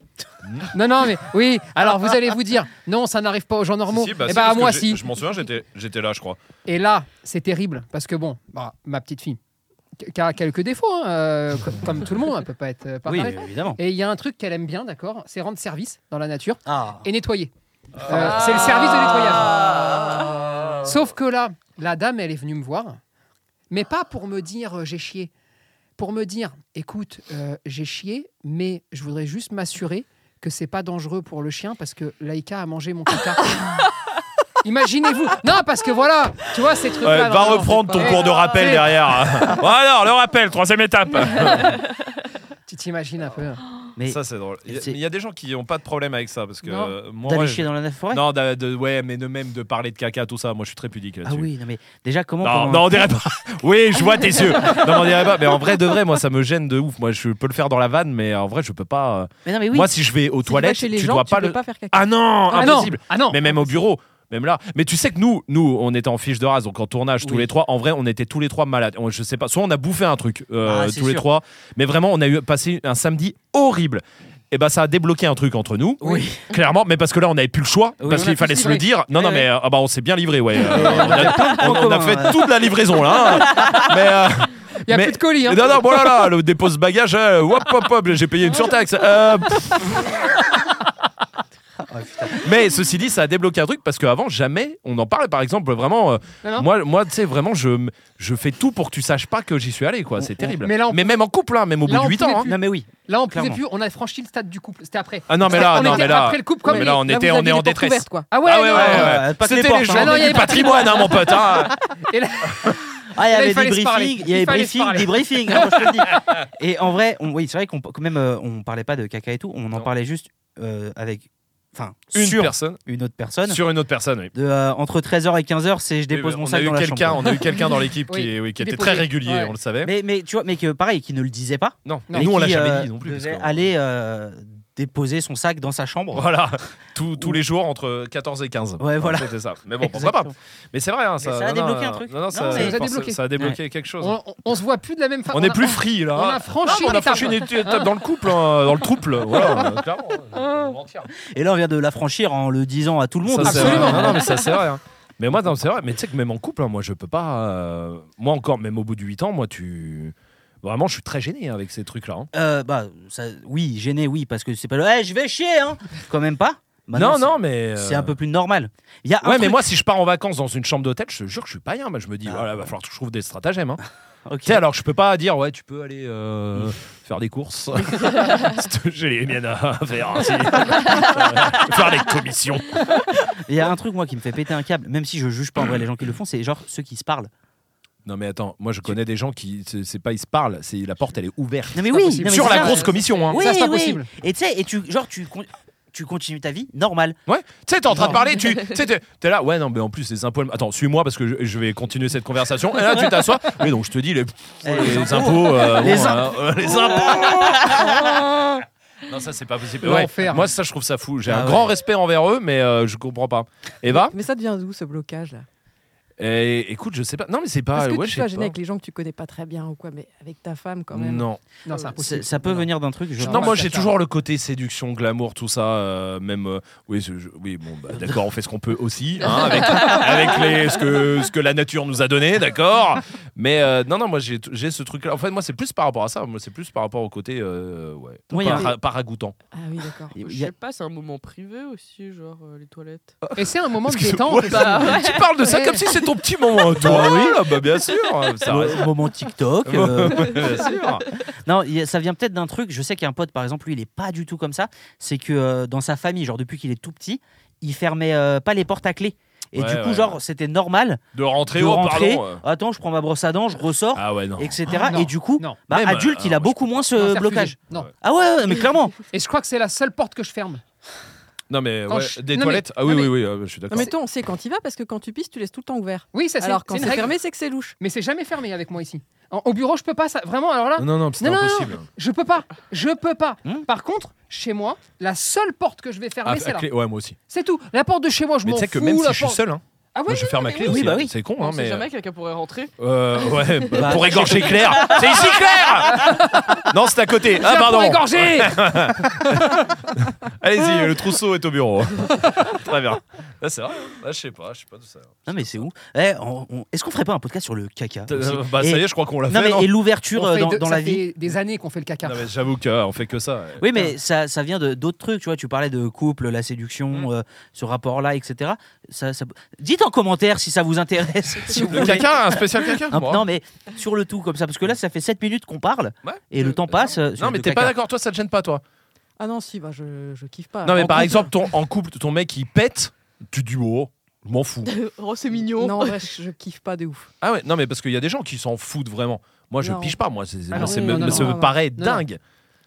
Mhm. non, non, mais oui, alors vous allez vous dire, non, ça n'arrive pas aux gens normaux. Si, si, bah, eh si, ben, à parce que moi, j'ai- si. Je m'en souviens, j'étais j'étais là, je crois. Et là, c'est terrible, parce que bon, bah, ma petite fille, qui a quelques défauts, hein, euh, co- comme tout le monde, elle peut pas être euh, Oui, parfaite. évidemment. Et il y a un truc qu'elle aime bien, d'accord, c'est rendre service dans la nature Ah. et nettoyer. Euh, c'est le service de nettoyage. Ah. Sauf que là, la dame, elle est venue me voir, mais pas pour me dire euh, j'ai chié, pour me dire écoute, euh, j'ai chié, mais je voudrais juste m'assurer que c'est pas dangereux pour le chien parce que Laïka a mangé mon caca. Imaginez-vous. Non, parce que voilà, tu vois, ces trucs-là. Ouais, va vraiment, reprendre c'est ton pas- cours de rappel Eh, derrière. Bon, alors, le rappel, troisième étape. Tu t'imagines un peu. hein. Mais Ça, c'est drôle. Il y a- C'est- il y a des gens qui n'ont pas de problème avec ça. Parce que Non. euh, moi, d'aller je- chier dans la forêt Non, d'a- de- ouais, mais de même de parler de caca, tout ça, moi je suis très pudique Ah là-dessus. oui, non mais déjà comment Non, pendant- non, on dirait pas. Oui, je vois tes yeux. Non, on dirait pas. Mais en vrai, de vrai, moi, ça me gêne de ouf. Moi, je peux le faire dans la vanne, mais en vrai, je peux pas. euh, Mais non mais oui. Moi, si je vais aux Si tu vas toilettes, chez tu, les gens, dois tu pas peux le. pas faire caca. Ah non, Ah non, impossible. ah non. Mais même au bureau, même là. Mais tu sais que nous, nous, on était en fiche de race, donc en tournage tous Oui. les trois. En vrai, on était tous les trois malades. On- je sais pas. Soit on a bouffé un truc euh, Ah, tous c'est les sûr. trois, mais vraiment, on a eu passé un samedi horrible. Et ben, ça a débloqué un truc entre nous, Oui. clairement. Mais parce que là, on n'avait plus le choix, Oui, parce on a qu'il tous fallait se livré. le dire. Non, non, Ouais, mais euh, ah bah, on s'est bien livré, ouais. Euh, on, a, points on- on a communs, fait ouais. toute la livraison là. hein. mais euh, Il n'y a Mais- plus de colis. hein. non, non, bon là, là, le dépose bagage, euh, hop, hop, hop, j'ai payé une surtaxe. Euh, pff. Mais ceci dit, ça a débloqué un truc parce qu'avant, jamais on en parlait. Par exemple, vraiment, euh, Non, non. moi, moi tu sais, vraiment, je, m- je fais tout pour que tu saches pas que j'y suis allé, quoi. C'est On- terrible. mais là, on- même en couple, hein, même au bout là, de on 8 pouvait ans. hein. plus. Non mais oui. Là, on pouvait Clairement. plus. On a franchi le stade du couple. C'était après. Ah non, mais là, on non, était mais là. après le couple, comme mais les- là, on Là, était, vous on est aviez en des détresse. couvertes, quoi. Ah ouais, ah ouais, non. Euh, ouais, ouais. pas que les C'était portes, les hein. Ah non, journées il y avait du pas de patrimoine, hein, mon pote. hein. Et là- Ah, il y Et là, il avait fallait des se parler. briefings, il y Il avait fallait se briefing, parler. des briefings, hein, moi, je te le dis. Et en vrai, on- oui, c'est vrai qu'on quand même, euh, on parlait pas de caca et tout, on en Non. parlait juste euh, avec, enfin, Une sur personne. une autre personne. Sur une autre personne, oui. De, euh, entre 13h et 15h, c'est je dépose Oui, mon on sac a eu dans la quelqu'un, chambre. on a eu quelqu'un dans l'équipe qui, Oui, oui, qui qui était très déposait. régulier, Ouais. on le savait. Mais, mais tu vois, mais que pareil, qui ne le disait pas. Non, Non. mais nous on qui, l'a jamais euh, dit non plus. parce devait que- aller euh, déposer son sac dans sa chambre. Voilà, Tous- tous les jours entre 14 et 15. Ouais, voilà. C'était ça. Mais bon, pourquoi pas Exactement. Mais c'est vrai, hein, ça, Mais ça a non, non, débloqué un non, truc. Non, non, ça, mais- je Ça a pense que débloqué. ça a débloqué quelque chose. On, on- on se voit plus de la même façon. On est plus free là. On a franchi Ah, on a l'étape. franchi une étape dans le couple, hein, dans le trouble. Voilà, euh, clairement. Ah. euh, mentir. Et là, on vient de l'affranchir en le disant à tout le monde. Ça, c'est Absolument. vrai. Non, non, mais ça c'est vrai. hein. Mais moi, non, c'est vrai. Mais tu sais que même en couple, hein, moi, je peux pas. euh, Moi encore, même au bout de 8 ans, moi, tu. Vraiment, je suis très gêné avec ces trucs-là. hein. Euh, bah, ça, oui, gêné, oui, parce que c'est pas le. Eh, je vais chier, hein Quand même pas. Maintenant, Bah non, c'est- non, mais. euh, C'est un peu plus normal. Il y a un Ouais, mais truc- moi, si je pars en vacances dans une chambre d'hôtel, je te jure que je suis pas rien. Moi, je me dis, Ah. voilà, va falloir que je trouve des stratagèmes. hein. Ok. Tu sais, alors je peux pas dire, ouais, tu peux aller euh, faire des courses. Parce que J'ai les miennes à faire. hein, si. Euh, faire les commissions. Il y a un truc, moi, qui me fait péter un câble, même si je juge pas en vrai les gens qui le font, c'est genre ceux qui se parlent. Non, mais attends, moi, je connais des gens qui, c'est- c'est pas, ils se parlent, c'est la porte, elle est ouverte. Non, mais pas oui, possible. non, mais Sur c'est la ça. euh, grosse commission, hein. Oui, Ça, c'est oui. impossible. Et tu sais, et tu, genre, tu, con- tu continues ta vie normale. Ouais. Tu sais, t'es en train de Non. parler, tu tu sais, t'es t'es là, ouais, non, mais en plus, les impôts. Attends, suis-moi parce que je, je vais continuer cette conversation. Et là, tu t'assois. Oui, donc je te dis, les, Eh, les impôts. euh, Les bon, impôts. euh, euh, les impôts. Non, ça c'est pas possible. Ouais. Ouais. Moi, ça je trouve ça fou. J'ai Ah un ouais. grand respect envers eux, mais euh, je comprends pas. Eva Mais ça devient d'où ce blocage là Eh, Écoute, je sais pas. Non, mais c'est pas. Parce que Ah, ouais, tu je te sais vas gêner pas. avec les gens que tu connais pas très bien ou quoi, mais avec ta femme quand même. Non. Non, c'est C'est- impossible. Ça peut venir d'un truc. je Non, Non, pense. moi ça, j'ai ça. toujours le côté séduction, glamour, tout ça. euh, même euh, oui, je- je- oui, bon, bah, d'accord, on fait ce qu'on peut aussi, hein, avec, avec les, ce que ce que la nature nous a donné, d'accord. Mais euh, non, non, moi j'ai t- j'ai ce truc-là. En fait, moi c'est plus par rapport à ça. Moi c'est plus par rapport au côté euh, ouais, Oui, il y a- para- paragoutant. Ah oui, d'accord. Il Je y a- sais pas, c'est un moment privé aussi, genre euh, les toilettes. Et c'est un moment de Excuse-moi, détente. Bah ouais. Tu parles de ça comme si c'était ton petit moment, toi. oui, bah, bien sûr. Ça reste- Mo- Moment TikTok. euh, bien sûr. Non, il y a- ça vient peut-être d'un truc. Je sais qu'il y a un pote, par exemple, lui, il est pas du tout comme ça. C'est que euh, dans sa famille, genre depuis qu'il est tout petit, il fermait euh, pas les portes à clé. Et Ouais, du coup, ouais. genre, c'était normal De rentrer de au rentrer. pardon. euh. Attends, je prends ma brosse à dents, je ressors, Ah ouais, non. etc. Ah, non. et du coup, Non. bah, Même, adulte, euh, il a alors, moi, beaucoup moins Non, c'est ce refusé. blocage. Non. Ah ouais, ouais, mais clairement. Et je crois que c'est la seule porte que je ferme. Non, mais Quand ouais, je- des non, mais- toilettes. Ah oui, non, oui, oui, euh, je suis Non, d'accord. mais toi, on sait quand il va parce que quand tu pisses, tu laisses tout le temps ouvert. Oui, Eh, ça c'est Alors c'est quand une c'est règle. fermé, c'est que c'est louche. Mais c'est jamais fermé avec moi ici. En- au bureau, je peux pas ça. Vraiment, alors là, Non, non, c'est Non, non, non. impossible. je peux pas. Je peux pas. Hmm. Par contre, chez moi, la seule porte que je vais Hein Ah, fermer, c'est à là. clé- Ouais, moi aussi. C'est tout. La porte de chez moi, je Mais m'en tu fous. sais que même si la je suis porte- seul, hein, Ah moi ouais, je ferme ma oui, clé oui, aussi. bah hein. oui. C'est con, On hein, sait mais. jamais quelqu'un pourrait rentrer. Euh, ouais, bah, Bah, pour égorger Claire C'est ici Claire Non, c'est à côté. Ah, Viens pour pardon. égorger Allez-y, le trousseau est au bureau. Très bien. Là, c'est vrai. Là, je sais pas. Je sais pas tout ça. Non, mais c'est où Eh, on- on- Est-ce qu'on ferait pas un podcast sur le caca aussi Euh, Bah, ça Et- y est, je crois qu'on l'a Non, fait. mais Non, et l'ouverture On euh, fait dans, deux- dans ça la vie fait des années qu'on fait le caca. Non, mais j'avoue qu'on fait que ça. ouais. Oui, mais ça, ça vient de- d'autres trucs, tu vois. Tu parlais de couple, la séduction, euh, ce rapport-là, etc. Ça, ça- Dites en commentaire si ça vous intéresse. si vous Le voulez. caca, un spécial caca Un- moi. Ah, non, mais sur le tout, comme ça, parce que là, ça fait 7 minutes qu'on parle Ouais. et le temps passe. euh, sur Non, le mais t'es caca. Ah, pas d'accord, toi, ça te gêne pas, toi. Ah non, si, bah, je, je kiffe pas. Non, mais En par couple- exemple, ton, en couple, ton mec, il pète, tu te dis, oh, je m'en fous. oh, c'est mignon. Non, en vrai, je, je kiffe pas de ouf. Ah ouais, non, mais parce qu'il y a des gens qui s'en foutent vraiment. Moi, je Non. pige pas, moi, c'est- Ah moi, non, c'est oui, me- non, non, ça non, me non. paraît Non, non. dingue.